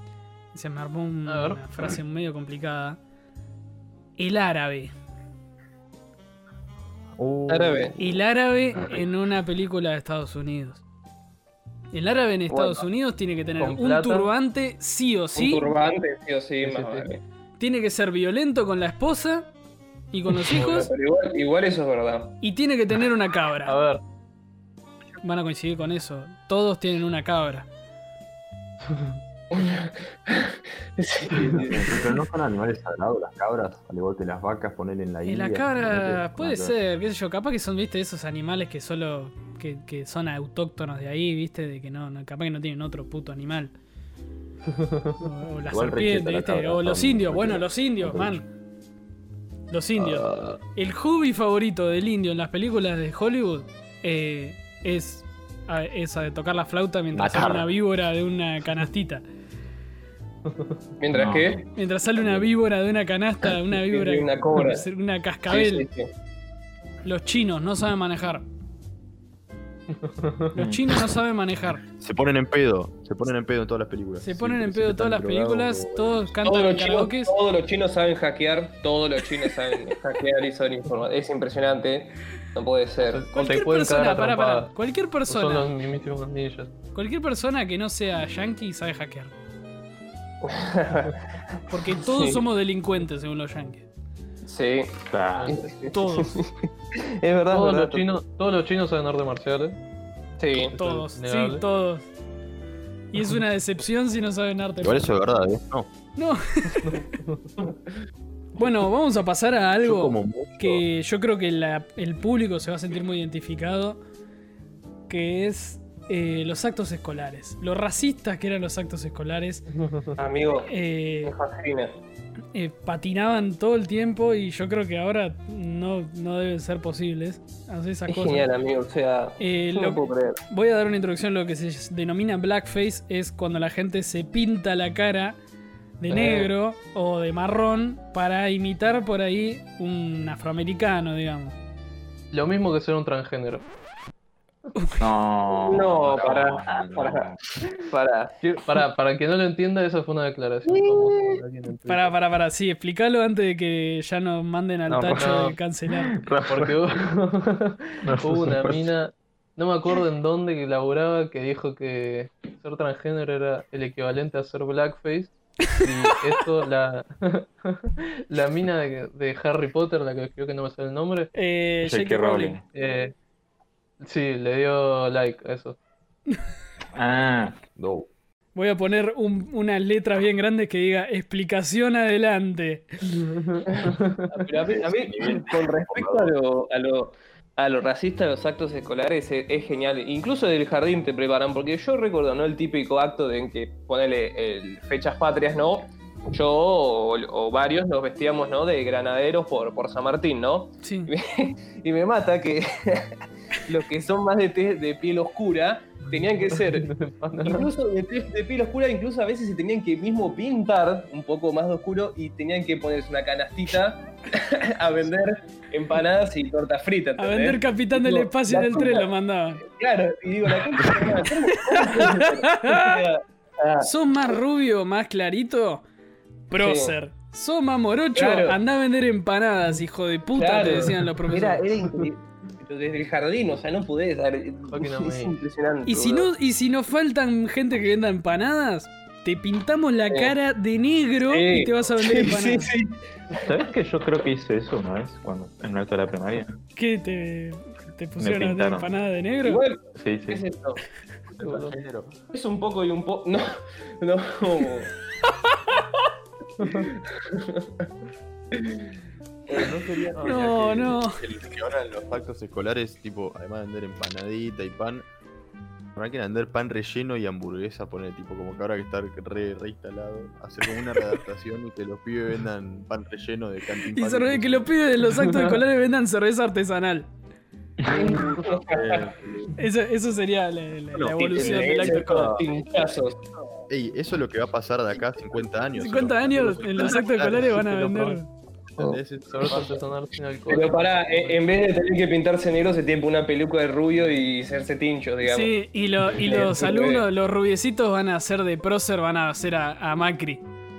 Se me armó un- A ver. una frase medio complicada. El árabe. Oh, Árabe. El árabe Ah, en una película de Estados Unidos. El árabe en Estados Unidos tiene que tener con un plata. turbante sí o sí. Un turbante, sí o sí, Sí, más sí, sí. vale. Tiene que ser violento con la esposa y con los Bueno, hijos. pero igual, igual eso es verdad. Y tiene que tener una cabra. A ver. Van a coincidir con eso. Todos tienen una cabra. Sí, Pero no son animales sagrados las cabras, al igual que las vacas, poner en la Y Eh, la cabra puede ser, qué sé yo, capaz que son, viste, esos animales que solo, que, que son autóctonos de ahí, viste, de que no, no- capaz que no tienen otro puto animal. O, o las Igual serpientes, recheta la viste, cabra, o los son- indios, bueno, los indios, son man. Los indios. Ah. El hobby favorito del indio en las películas de Hollywood eh, es a- esa de tocar la flauta mientras sale Matar. una víbora de una canastita. Mientras No. que. Mientras sale una víbora de una canasta, una Sí, víbora, sí, una cobra. una Sí, cascabel. sí, sí. Los chinos no saben manejar. Los chinos no saben manejar. Se ponen en pedo, se ponen en pedo en todas las películas. Se Sí, ponen en siempre pedo están todas las drogados películas, todos o- Todos cantan en los, chinos, karaoke. todos los chinos saben hackear, todos los chinos saben hackear y son informáticos. Es impresionante, no puede ser. Cualquier Te pueden persona, cagar a pará, trompadas. pará, cualquier Son los persona, mismísimos ninjas. cualquier persona que no sea yankee sabe hackear. Porque todos Sí. somos delincuentes según los yankees. Sí, Claro. es Todos, es verdad. Todos es Ah, los, verdad. chinos, todos los chinos saben ¿eh? artes marciales. Sí. es todos, sí, innegable. todos. Y es una decepción si no saben arte. Igual eso es verdad, ¿eh? No. No. bueno, vamos a pasar a algo. Yo como mucho- que yo creo que la- el público se va a sentir muy identificado, que es eh, los actos escolares, lo racistas que eran los actos escolares. Amigo, eh, me fascina. eh, patinaban todo el tiempo y yo creo que ahora no, no deben ser posibles hacer esas Es cosas. genial, amigo. O sea, Eh, yo lo- no puedo creer. Voy a dar una introducción. Lo que se denomina blackface es cuando la gente se pinta la cara de Eh. negro o de marrón para imitar por ahí un afroamericano, digamos. Lo mismo que ser un transgénero. No. No, pará, no. pará. Para. Para, para que no lo entienda, esa fue una declaración famosa de alguien en Twitter. Para, para, para, sí, explícalo antes de que ya nos manden al No, tacho no. de cancelar. Rafa, Porque hubo, no, hubo una por- mina, no me acuerdo en dónde, que laburaba, que dijo que ser transgénero era el equivalente a ser blackface. Y esto, la, la mina de, de Harry Potter, la que creo que no me sale el nombre, Eh, J.K. J.K. Rowling. Rowling. eh, sí, le dio like a eso. Ah, No. Voy a poner un- unas letras bien grandes que diga explicación adelante. Pero a mí, a mí, con respecto a lo, a lo, a lo racista de los actos escolares, es, es genial. Incluso del jardín te preparan, porque yo recuerdo, ¿no? El típico acto de en que ponele el- fechas patrias, ¿no? Yo o, o varios nos vestíamos, ¿no? De granaderos por, por San Martín, ¿no? Sí. Y me mata que los que son más de, te- de piel oscura tenían que ser Incluso de, piel- de piel oscura, incluso a veces se tenían que mismo pintar un poco más de oscuro y tenían que ponerse una canastita a vender empanadas y torta frita. A ¿entendés? vender Capitán del Digo, Espacio en ¿eh? la el tren puta- lo mandaban. Claro, y digo, la concha de la madre, ¿cómo- cómo- Ah, ¿Sos más rubio, más clarito? Prócer. ¿Sos más morocho? Claro. Andá a vender empanadas, hijo de puta, Claro. te decían los Era, profesores. era increíble. Pero Desde el jardín, o sea, no podés. dar- Es amazing. impresionante. Y si boludo. no, y si no faltan gente que venda empanadas, te pintamos la Sí. cara de negro Sí. y te vas a vender Sí, sí, empanadas. sí. ¿sabes que yo creo que hice eso una vez cuando en un acto de la primaria? ¿Qué te, te pusieron a vender pintaron. empanadas de negro? Igual, Sí, ¿qué es sí. esto? Boludo. Es un poco y un poco. No, no. No, no. El que ahora en los pactos escolares, tipo, además de vender empanadita y pan, ahora quieren vender pan relleno y hamburguesa, poner tipo, como que ahora que está re, reinstalado, hacer como una readaptación y que los pibes vendan pan relleno de cantin Y pan cerve- que los pibes de los actos escolares vendan cerveza artesanal. Eh, Eso, eso sería la, la- la Bueno, evolución sí, del acto escolar. Pinchazos. Ey, eso es lo que va a pasar de acá a 50 años. 50 ¿no? años en los actos escolares van a Pero vender. ¿Entendés? Es- Cerveza artesanal sin alcohol. Pero pará, e- en vez de tener que pintarse negro, se tiene una peluca de rubio y hacerse tincho, digamos. Sí, y, lo- y los Sí, alumnos, los rubiecitos van a ser de prócer, van a ser a, a Macri.